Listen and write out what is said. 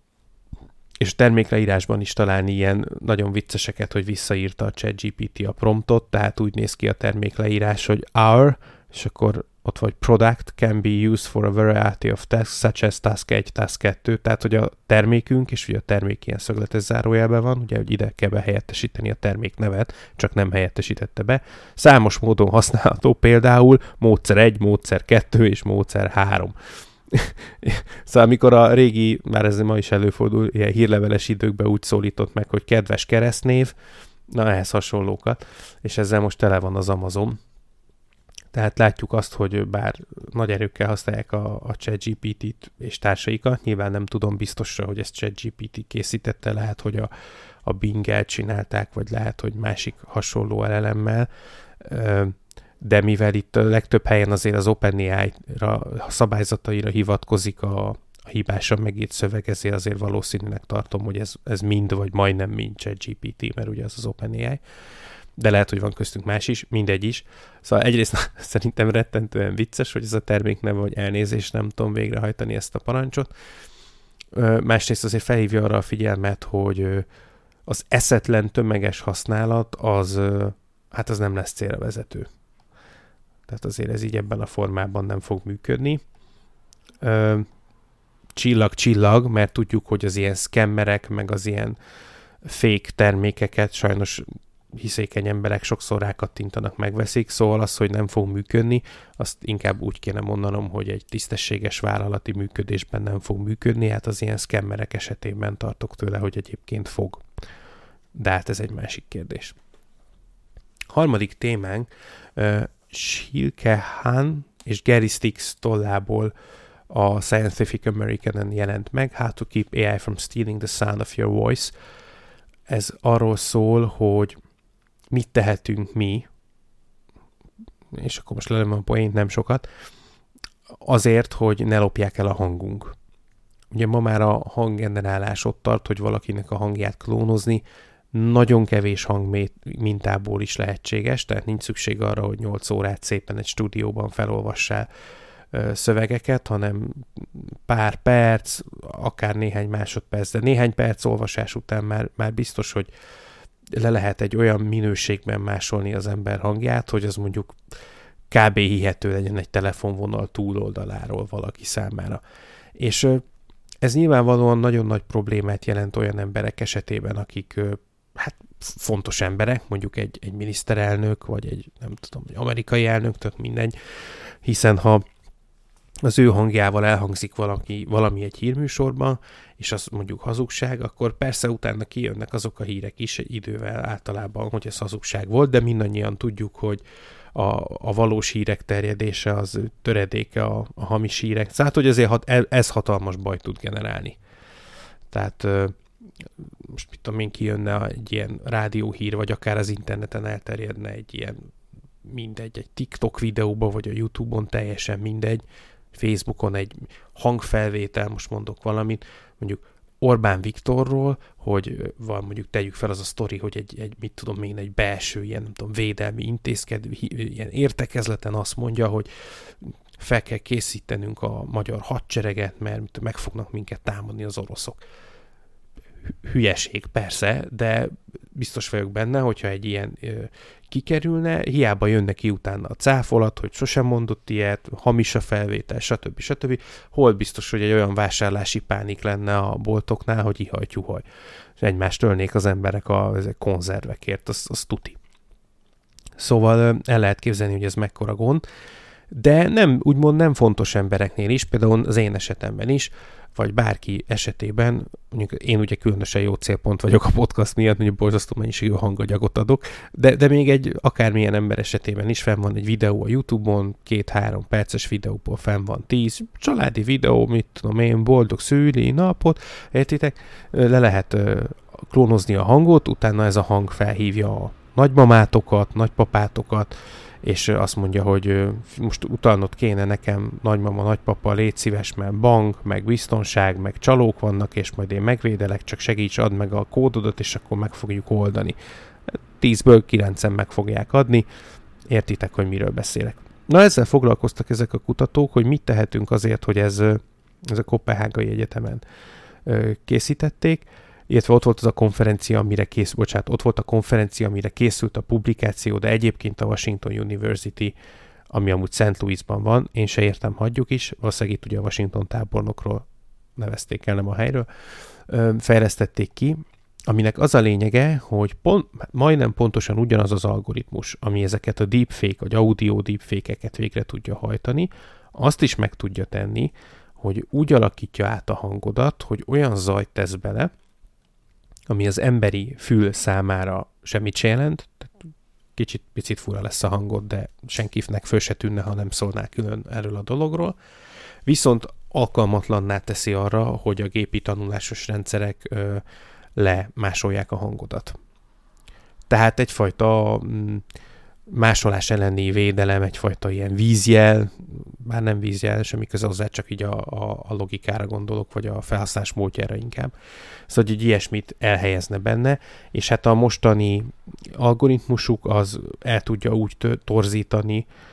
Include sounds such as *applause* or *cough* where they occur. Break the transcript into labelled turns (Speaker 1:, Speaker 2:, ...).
Speaker 1: és termékleírásban is találni ilyen nagyon vicceseket, hogy visszaírta a ChatGPT a promptot, tehát úgy néz ki a termékleírás, hogy our, és akkor ott vagy product can be used for a variety of tasks, such as task 1, task 2, tehát hogy a termékünk, és ugye a termék ilyen szögletes zárójelben van, ugye, hogy ide kell behelyettesíteni a termék nevet, csak nem helyettesítette be. Számos módon használható, például módszer 1, módszer 2 és módszer 3. *laughs* szóval amikor a régi, már ez ma is előfordul, ilyen hírleveles időkben úgy szólított meg, hogy kedves keresztnév, na ehhez hasonlókat, és ezzel most tele van az Amazon. Tehát látjuk azt, hogy bár nagy erőkkel használják a, a ChatGPT-t és társaikat, nyilván nem tudom biztosra, hogy ezt ChatGPT készítette, lehet, hogy a, a Bing-el csinálták, vagy lehet, hogy másik hasonló elelemmel, de mivel itt a legtöbb helyen azért az OpenAI-ra, szabályzataira hivatkozik a, a hibásan megírt szöveg, ezért azért valószínűnek tartom, hogy ez, ez mind, vagy majdnem mind ChatGPT, mert ugye az az OpenAI de lehet, hogy van köztünk más is, mindegy is. Szóval egyrészt *laughs* szerintem rettentően vicces, hogy ez a termék nem vagy elnézés, nem tudom végrehajtani ezt a parancsot. Másrészt azért felhívja arra a figyelmet, hogy az eszetlen tömeges használat az, hát az nem lesz célra vezető. Tehát azért ez így ebben a formában nem fog működni. Csillag-csillag, mert tudjuk, hogy az ilyen scammerek, meg az ilyen fake termékeket sajnos hiszékeny emberek sokszor rákattintanak, megveszik, szóval az, hogy nem fog működni, azt inkább úgy kéne mondanom, hogy egy tisztességes vállalati működésben nem fog működni, hát az ilyen scammerek esetében tartok tőle, hogy egyébként fog. De hát ez egy másik kérdés. Harmadik témánk uh, Silke Han és Gary Sticks tollából a Scientific American-en jelent meg, How to Keep AI from Stealing the Sound of Your Voice. Ez arról szól, hogy mit tehetünk mi, és akkor most lelem a poént, nem sokat, azért, hogy ne lopják el a hangunk. Ugye ma már a hanggenerálás ott tart, hogy valakinek a hangját klónozni nagyon kevés hang mintából is lehetséges, tehát nincs szükség arra, hogy 8 órát szépen egy stúdióban felolvassál szövegeket, hanem pár perc, akár néhány másodperc, de néhány perc olvasás után már, már biztos, hogy le lehet egy olyan minőségben másolni az ember hangját, hogy az mondjuk kb. hihető legyen egy telefonvonal túloldaláról valaki számára. És ez nyilvánvalóan nagyon nagy problémát jelent olyan emberek esetében, akik hát fontos emberek, mondjuk egy, egy miniszterelnök, vagy egy nem tudom, egy amerikai elnök, tök mindegy, hiszen ha az ő hangjával elhangzik valaki, valami egy hírműsorban, és az mondjuk hazugság, akkor persze utána kijönnek azok a hírek is idővel általában, hogy ez hazugság volt, de mindannyian tudjuk, hogy a, a valós hírek terjedése az töredéke a, a hamis hírek. Tehát, hogy ezért hat, ez hatalmas bajt tud generálni. Tehát most mit tudom én, kijönne egy ilyen rádióhír, vagy akár az interneten elterjedne egy ilyen mindegy, egy TikTok videóba, vagy a YouTube-on teljesen mindegy, Facebookon egy hangfelvétel, most mondok valamit, mondjuk Orbán Viktorról, hogy van mondjuk tegyük fel az a sztori, hogy egy, egy mit tudom én, egy belső ilyen, nem tudom, védelmi intézkedő, ilyen értekezleten azt mondja, hogy fel kell készítenünk a magyar hadsereget, mert meg fognak minket támadni az oroszok hülyeség, persze, de biztos vagyok benne, hogyha egy ilyen ö, kikerülne, hiába jönne ki utána a cáfolat, hogy sosem mondott ilyet, hamis a felvétel, stb. stb. Hol biztos, hogy egy olyan vásárlási pánik lenne a boltoknál, hogy ihajtyuhaj. És egymást ölnék az emberek a ezek konzervekért, az, az tuti. Szóval el lehet képzelni, hogy ez mekkora gond, de nem, úgymond nem fontos embereknél is, például az én esetemben is, vagy bárki esetében, mondjuk én ugye különösen jó célpont vagyok a podcast miatt, mondjuk borzasztó mennyiségű hangagyagot adok, de, de még egy akármilyen ember esetében is fenn van egy videó a Youtube-on, két-három perces videóból fenn van tíz, családi videó, mit tudom én, boldog szüli napot, értitek, le lehet klónozni a hangot, utána ez a hang felhívja a nagymamátokat, nagypapátokat, és azt mondja, hogy most utalnod kéne nekem nagymama, nagypapa, légy szíves, mert bank, meg biztonság, meg csalók vannak, és majd én megvédelek, csak segíts, add meg a kódodot, és akkor meg fogjuk oldani. Tízből kilencen meg fogják adni, értitek, hogy miről beszélek. Na ezzel foglalkoztak ezek a kutatók, hogy mit tehetünk azért, hogy ez, ez a Kopenhágai Egyetemen készítették, illetve ott volt az a konferencia, amire kész, bocsánat, ott volt a konferencia, amire készült a publikáció, de egyébként a Washington University, ami amúgy St. Louisban van, én se értem, hagyjuk is, valószínűleg itt ugye a Washington tábornokról nevezték el, nem a helyről, fejlesztették ki, aminek az a lényege, hogy pont, majdnem pontosan ugyanaz az algoritmus, ami ezeket a deepfake, vagy audio deepfake-eket végre tudja hajtani, azt is meg tudja tenni, hogy úgy alakítja át a hangodat, hogy olyan zajt tesz bele, ami az emberi fül számára semmit se jelent, kicsit picit fura lesz a hangod, de senkinek föl se tűnne, ha nem szólnál külön erről a dologról. Viszont alkalmatlanná teszi arra, hogy a gépi tanulásos rendszerek ö, lemásolják a hangodat. Tehát egyfajta mm, másolás elleni védelem, egyfajta ilyen vízjel, már nem vízjel, semmi köze hozzá, csak így a, a, a logikára gondolok, vagy a felhasználás módjára inkább. Szóval, hogy ilyesmit elhelyezne benne, és hát a mostani algoritmusuk az el tudja úgy torzítani,